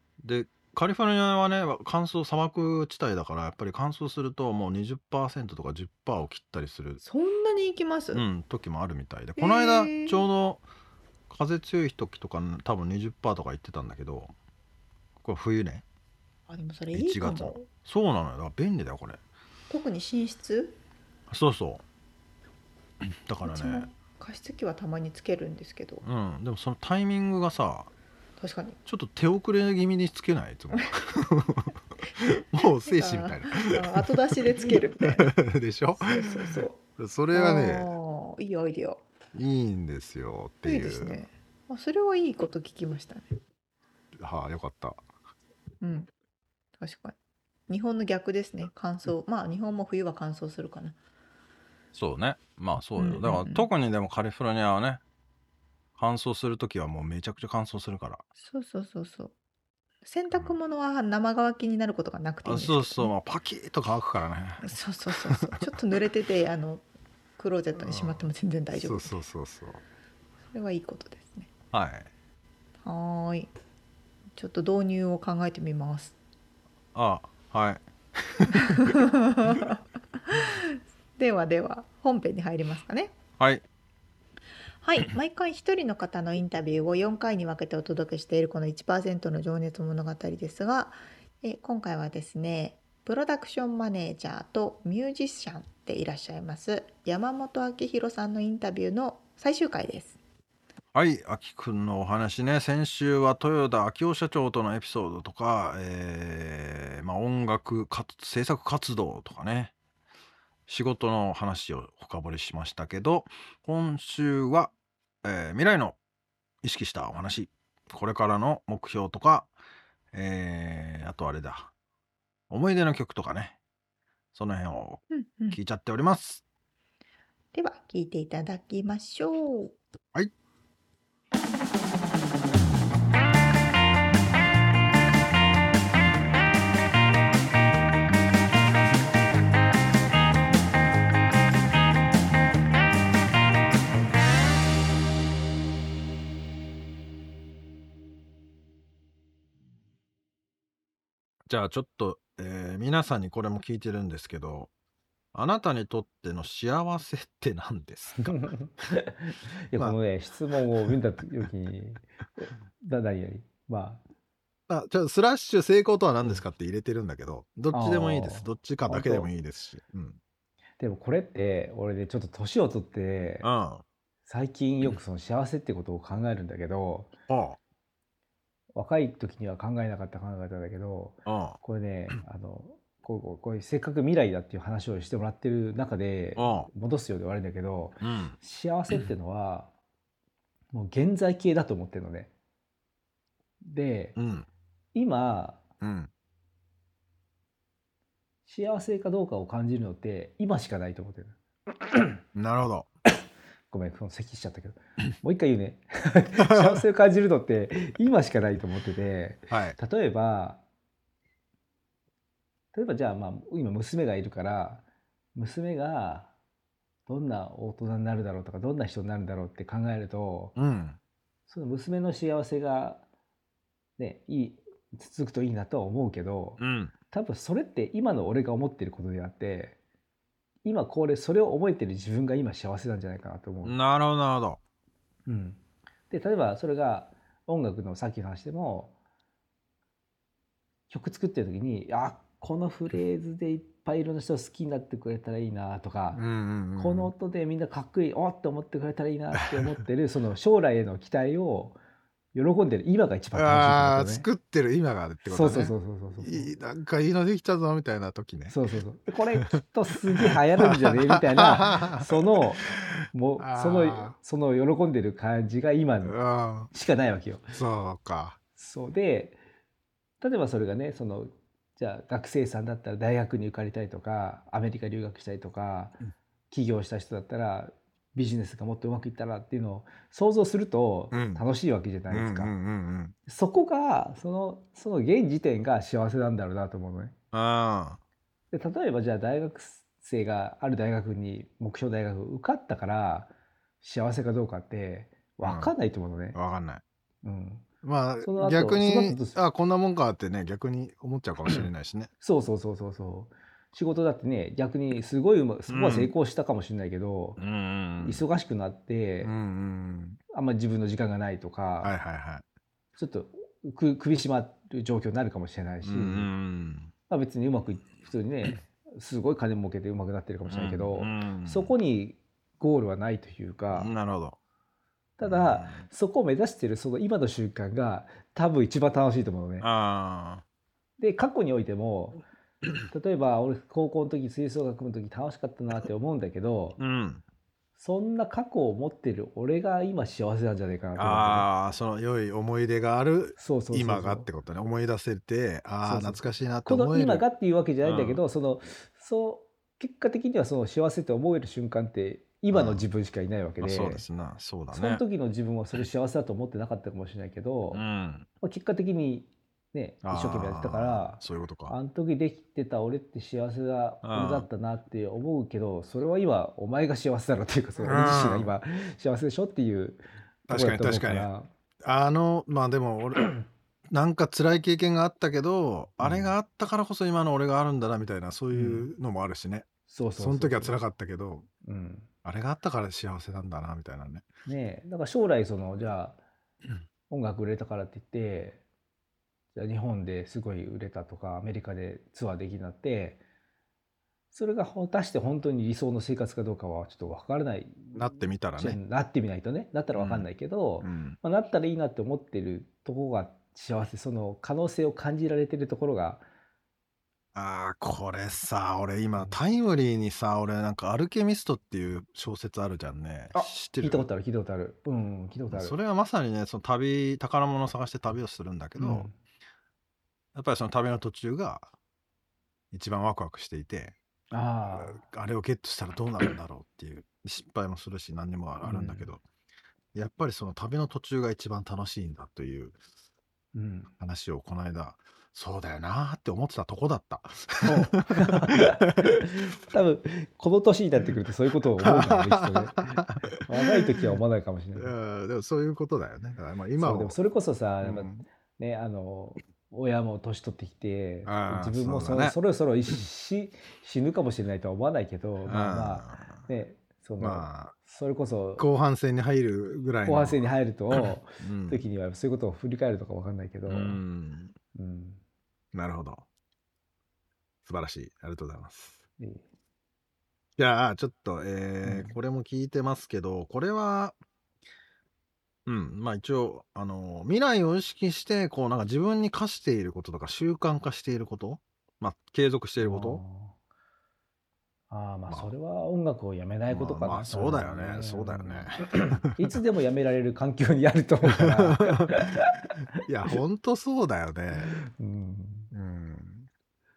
でカリフォルニアはね乾燥砂漠地帯だからやっぱり乾燥するともう20%とか10%を切ったりする、そんなに行きます、うん、時もあるみたいでへーこの間ちょうど風強い時とか多分20%とか言ってたんだけどこれ冬ねあでもそれいいか1月のもそうなのよだから便利だよこれ特に寝室そうそうだからうちもね加湿器はたまにつけるんですけどうんでもそのタイミングがさ確 かにちょっと手遅れ気味につけない いつももう精神みたいあ後出しでつけるみたい ななでしょそうそうそうそそれはねいいアイディアいいんですよっていいいうですねあそれはいいこと聞きましたねはあよかったうん確かに日本の逆ですね乾燥まあ日本も冬は乾燥するかなそうねまあそうようんうよ、んうんだだかから特ら特にでもカリフォルニアはね乾燥する時はもうめちゃくちゃ乾燥するからそうそうそうそう洗濯物は生乾きになることがなくていいんですけどねそうそう、まあ、パキッと乾くからねそうそうそうそうちょっと濡れててあのクローゼットにしまっても全然大丈夫そそうそうそうそうれはいいことですねはいはーいちょっと導入を考えてみますあはいではでは本編に入りますかねはいはい毎回一人の方のインタビューを4回に分けてお届けしているこの1%の情熱物語ですがえ今回はですねプロダクションマネージャーとミュージシャンでいらっしゃいます山本明弘さんのインタビューの最終回ですはい、あきくんのお話ね先週は豊田昭夫社長とのエピソードとか、えーまあ、音楽かつ制作活動とかね仕事の話を深掘りしましたけど今週は、えー未来の意識したお話これからの目標とか、えーあとあれだ思い出の曲とかねその辺をうんうん聞いちゃっております。では聞いていただきましょう。はい。じゃあちょっと、えー皆さんにこれも聞いてるんですけどあなたにとっての幸せって何 です かいや、まあこのね、質問を読んだ時に、 だ、何より、まあ、じゃあスラッシュ成功とは何ですかって入れてるんだけど、どっちでもいいであす。ーどっちかだけでもいいですし。うん。あ、でもこれって、俺ね、ちょっと年を取って、あ最近よくその幸せってことを考えるんだけど、あ、若い時には考えなかった考え方だけど、あこれね、あの、こうこうこういうせっかく未来だっていう話をしてもらってる中であ戻すようで悪いんだけどあ、うん。幸せってのはもう現在形だと思ってるのね。でうん。今うん。幸せかどうかを感じるのって今しかないと思ってるなるほど。ごめんその咳しちゃったけどもう一回言うね幸せを感じるのって今しかないと思ってて はい。例えば例えばじゃあまあ今娘がいるから娘がどんな大人になるだろうとかどんな人になるだろうって考えるとうん。その娘の幸せがねいい続くといいなとは思うけど、うん。多分それって今の俺が思ってることであって今これそれを思えてる自分が今幸せなんじゃないかなと思う。なるほど、なるほど。うん、で例えばそれが音楽のさっきの話でも曲作ってる時に「あこのフレーズでいっぱいいろんな人好きになってくれたらいいな」とかうん、うん、うん。この、音でみんなかっこいいおっと思ってくれたらいいなって思ってるその将来への期待を喜んでる今が一番ああ、楽しいってこ作ってる今があるってこととね。ね。そうそううそうそうそうそう。いいなんかいいのできたぞみたいな時ね。そうそうそう。でこれきっとすげえ流行るんじゃねみたいな、 その、もうあー、その、その喜んでる感じが今のうしかないわけよ。ん。そうか。そうで、例えばそれがね、その、じゃあ学生さんだったら大学に受かりたいとか、アメリカ留学したいとかうん、起業した人だったら、ビジネスがもっとうまくいったらっていうのを想像するとうん楽しいわけじゃないですか。うんうんうんうん。そこが、その、その現時点が幸せなんだろうなと思うのね。あで例えばじゃあ大学生がある大学に目標大学受かったから幸せかどうかって分かんないと思うのねあ、。わかんない。うんまそのあ後逆その後にどうす、るあこんなもんかってね、逆に思っちゃうかもしれないしね。そうそうそうそうそう仕事だってね逆にすごいうまそこは成功したかもしれないけど、んうんうん忙しくなって、うんうんあんまり自分の時間がないとか、うん。はいはいはい。ちょっとく首絞まる状況になるかもしれないし、うんうんまあ、別にうまくい普通にねすごい金儲けてうまくなってるかうもん、しれないけど、うんそこにゴールはないというか、なるほど。ただ、そこを目指してるその今の習慣が多分一番楽しいと思うのうねん、。あで過去においても例えば俺高校の時吹奏楽部の時楽しかったなって思うんだけどー、うん、そんな過去を持ってる俺が今幸せなんじゃないかなと思あーその良い思い出があるうそうそうそう今がってことね思い出せてあそあうそう懐かしいなってこ思えのる今がっていうわけじゃないんだけど、そのそう結果的にはその幸せって思える瞬間って今の自分しかいないわけあで、そうですなそうだねその時の自分はそれ幸せだと思ってなかったかもしれないけど、うまん、あ、結果的にね一生懸命やってたからあーそういうことあかの時できてた俺って幸せだうん俺だったなって思うけどそれは今お前が幸せだろっていうかその俺自身が今幸せでしょっていう確かにところだ確とか思うにあのまあでも 俺なんか辛い経験があったけど、うんあれがあったからこそ今の俺があるんだなみたいなそういうのもあるしね、そうそうその時は辛っかったけどた、うん、あれがあったから幸せなんだなみたいなねねえだから将来そのじゃあ音楽売れたからって言ってじゃあ日本ですごい売れたとかアメリカでツアーできるようになってそれが果たして本当に理想の生活かどうかはちょっと分からないなってみたらね、なってみないとねなったら分かんないけど、うん、まあ、なったらいいなって思ってるところが幸せその可能性を感じられてるところがああ、これさ、俺今タイムリーにさ、俺なんかアルケミストっていう小説あるじゃんね。あ知って聞いるたことある聞いたことあるうんうん聞いたことあるそれはまさにね、その旅、宝物を探して旅をするんだけうど、んやっぱりその旅の途中が一番ワクワクしていて、あああれをゲットしたらどうなるんだろうっていう失敗もするし何にもあるんだけど、やっぱりその旅の途中が一番楽しいんだといううん 話をこの間そうだよなーって思ってたとこだった。そう多分この年になってくるとそういうことを思うん だろうねきっとね若い時は思わないかもしれないうんでもそういうことだよね。だからまあ今そうをでもそれこそさ、うやっんぱねあの親も年取ってきてあー自分もそそうだねそろそろ死死ぬかもしれないとは思わないけど、うんまあまあねその、まそれこそあ後半戦に入るぐらいの後半戦に入る とうん時にはそういうことを振り返るとかわかんないけど、うんうんなるほど。素晴らしい。ありがとうございます。でじゃあ、ちょっと、えーうんこれも聞いてますけど、これは、うん、まあ一応、あの、未来を意識して、こう、なんか自分に課していることとか、習慣化していること、まあ、継続していることあーあーまあまあそれは音楽をやめないことかな、まあまあそうだよねんそうだよねいつでもやめられる環境にあると思うから、 いや、ほんとそうだよね。うん、うん。